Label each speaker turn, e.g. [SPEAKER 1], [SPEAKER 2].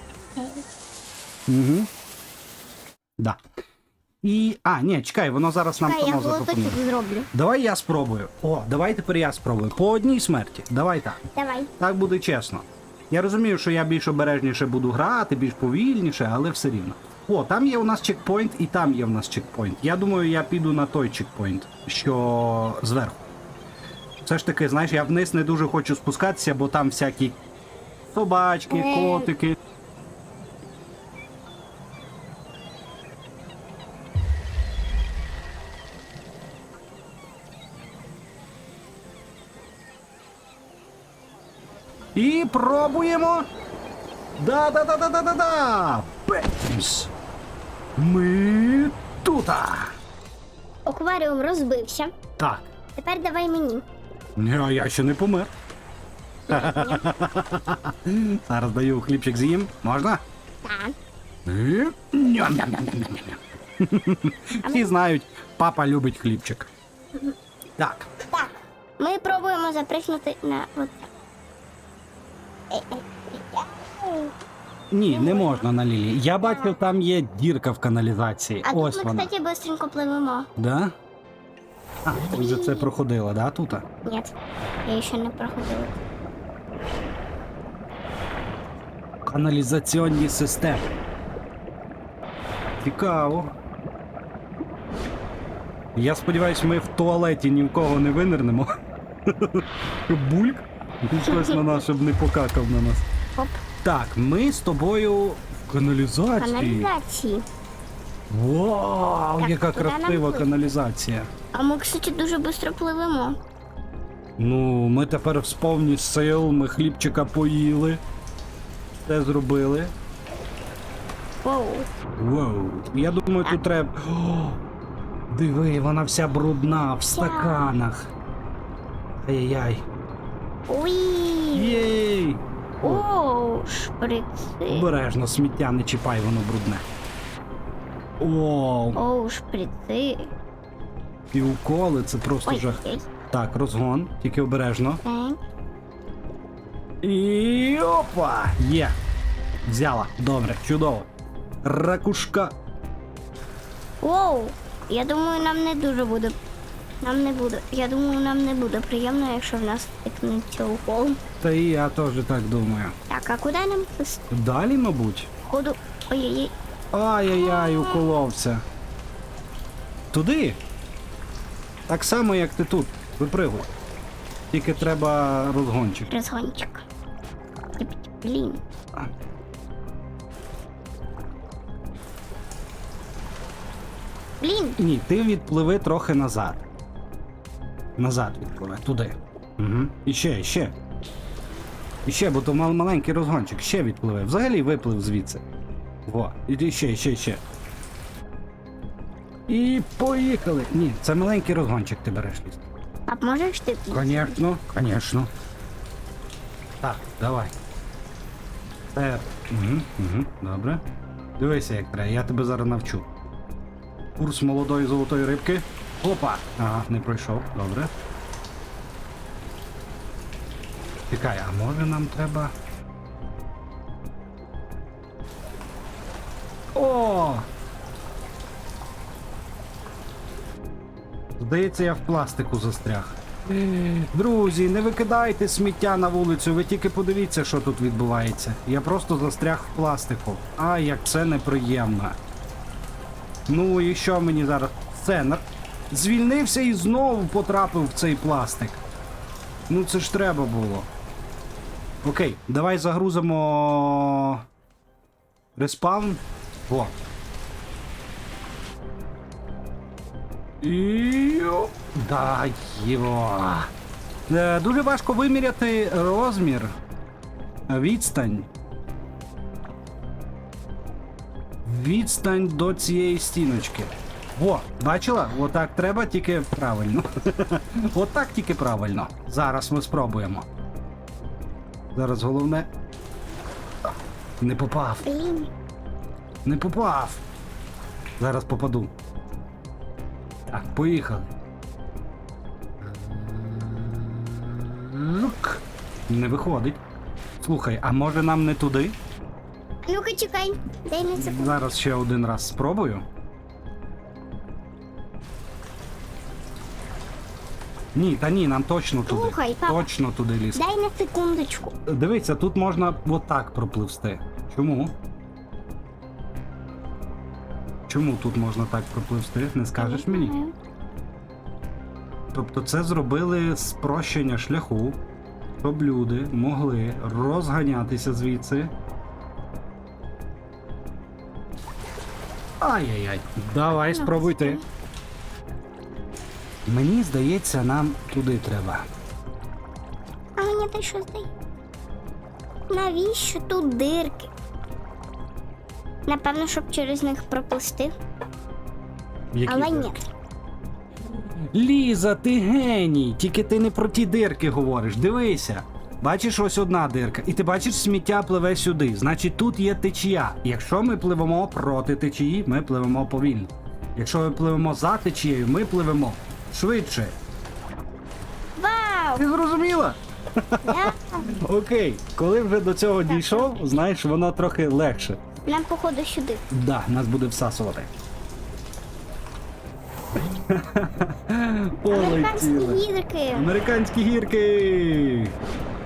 [SPEAKER 1] Угу. Да. І. А, ні, чекай, воно зараз нам
[SPEAKER 2] Чекай, я
[SPEAKER 1] само
[SPEAKER 2] глоточок зроблю.
[SPEAKER 1] Давай я спробую. О, давай тепер я спробую. По одній смерті. Давай так.
[SPEAKER 2] Давай.
[SPEAKER 1] Так буде чесно. Я розумію, що я більш обережніше буду грати, більш повільніше, але все рівно. О, там є у нас чекпоінт, і там є у нас чекпоінт. Я думаю, я піду на той чекпоінт, що зверху. Все ж таки, знаєш, я вниз не дуже хочу спускатися, бо там всякі собачки, котики. І пробуємо. Да-да-да-да-да-да-да! Бемс! Ми тута!
[SPEAKER 2] Акваріум розбився.
[SPEAKER 1] Так.
[SPEAKER 2] Тепер давай мені.
[SPEAKER 1] Ні, а я ще не помер. Зараз даю хлібчик з'їм. Можна?
[SPEAKER 2] Так.
[SPEAKER 1] Всі знають, папа любить хлібчик. Так.
[SPEAKER 2] Так. Ми пробуємо запрыгнути на.
[SPEAKER 1] Ні, не можна на лілії. Я бачив, там є дірка в каналізації.
[SPEAKER 2] А
[SPEAKER 1] Ось
[SPEAKER 2] тут ми,
[SPEAKER 1] вона.
[SPEAKER 2] кстати, быстренько пливемо.
[SPEAKER 1] Да? А, ти вже це проходила, да, тут?
[SPEAKER 2] Ні, я ще не проходила.
[SPEAKER 1] Каналізаційні системи. Цікаво. Я сподіваюся, ми в туалеті ні в кого не винирнемо. Бульк. Він щось на нас, щоб не покакав на нас.
[SPEAKER 2] Оп,
[SPEAKER 1] Так, ми з тобою в каналізації.
[SPEAKER 2] каналізації.
[SPEAKER 1] Вау,
[SPEAKER 2] Так,
[SPEAKER 1] яка
[SPEAKER 2] куди нам
[SPEAKER 1] красива каналізація.
[SPEAKER 2] А ми, кстати, дуже швидко пливемо.
[SPEAKER 1] Ну, ми тепер в сповні сил, ми хлібчика поїли. Все зробили.
[SPEAKER 2] Воу.
[SPEAKER 1] Воу. Я думаю, тут треба. О, диви, вона вся брудна в стаканах. Ай-яй-яй.
[SPEAKER 2] Уй.
[SPEAKER 1] Єй!
[SPEAKER 2] Оу, шприци.
[SPEAKER 1] Обережно, сміття не чіпай, воно брудне. О,
[SPEAKER 2] Оу, шприци.
[SPEAKER 1] півколи, це просто
[SPEAKER 2] Ой,
[SPEAKER 1] жах.
[SPEAKER 2] ой,
[SPEAKER 1] Так, розгон, тільки обережно.
[SPEAKER 2] так.
[SPEAKER 1] І опа! Є! Взяла. Добре, чудово. Ракушка.
[SPEAKER 2] Воу. Я думаю, нам не дуже буде. Нам не буде. Я думаю, нам не буде приємно, якщо в нас стикнеться укол.
[SPEAKER 1] Та і я теж так думаю.
[SPEAKER 2] Так, а куди нам плисти?
[SPEAKER 1] Далі, мабуть.
[SPEAKER 2] Ходу. Ой-ой-ой.
[SPEAKER 1] Ай-яй-яй, уколовся. Туди? Так само, як ти тут. Випригуй. Тільки треба розгончик.
[SPEAKER 2] Розгончик. Блін. Блін.
[SPEAKER 1] Ні, ти відпливи трохи назад. Назад відпливи, туди. Угу. І ще, і ще. І ще, бо то мал- маленький розгончик. Ще відпливи. Взагалі виплив звідси. Во. Іди ще, ще, ще. І поїхали. Ні, це маленький розгончик ти береш ліс.
[SPEAKER 2] А можеш ти?
[SPEAKER 1] Конечно, конечно. Так, давай. Це. Угу, угу, добре. Дивися, як треба, я тебе зараз навчу. Курс молодої золотої рибки. Опа! Ага, не пройшов, добре. Чекай, а може нам треба. О! Здається, я в пластику застряг. Друзі, не викидайте сміття на вулицю, ви тільки подивіться, що тут відбувається. Я просто застряг в пластику. Ай, як це неприємно. Ну і що мені зараз? Сценар. Звільнився і знову потрапив в цей пластик. Ну це ж треба було. Окей, давай загрузимо. Респаун. О. І... Да, його. Е, Дуже важко виміряти розмір, відстань. Відстань до цієї стіночки. О, бачила? Отак треба, тільки правильно. Отак тільки правильно. Зараз ми спробуємо. Зараз головне. Не попав. Не попав. Зараз попаду. Так, поїхали. Жук. Не виходить. Слухай, а може нам не туди?
[SPEAKER 2] Ну-ка, чекай. Дай на секунду.
[SPEAKER 1] Зараз ще один раз спробую. Ні, та ні, нам точно туди.
[SPEAKER 2] Слухай, папа.
[SPEAKER 1] Точно туди ліс.
[SPEAKER 2] Дай на секундочку.
[SPEAKER 1] Дивіться, тут можна отак пропливсти. Чому? Чому тут можна так пропливсти? Не скажеш
[SPEAKER 2] Не
[SPEAKER 1] мені?
[SPEAKER 2] знаю.
[SPEAKER 1] Тобто це зробили спрощення шляху, щоб люди могли розганятися звідси. Ай-яй-яй. Давай, спробуй ти. Мені здається, нам туди треба.
[SPEAKER 2] А мені ти що здай? Навіщо тут дирки? Напевно, щоб через них проплисти.
[SPEAKER 1] Які
[SPEAKER 2] Але
[SPEAKER 1] дирки?
[SPEAKER 2] ні.
[SPEAKER 1] Ліза, ти геній! Тільки ти не про ті дирки говориш. Дивися. Бачиш ось одна дирка, і ти бачиш, сміття пливе сюди. Значить, тут є течія. Якщо ми пливемо проти течії, ми пливемо повільно. Якщо ми пливемо за течією, ми пливемо швидше.
[SPEAKER 2] Вау!
[SPEAKER 1] Ти зрозуміла?
[SPEAKER 2] Да.
[SPEAKER 1] Окей, коли вже до цього дійшов, знаєш, воно трохи легше.
[SPEAKER 2] Нам походу сюди.
[SPEAKER 1] Да, нас буде всасувати.
[SPEAKER 2] Американські
[SPEAKER 1] Полетіли.
[SPEAKER 2] гірки.
[SPEAKER 1] Американські гірки.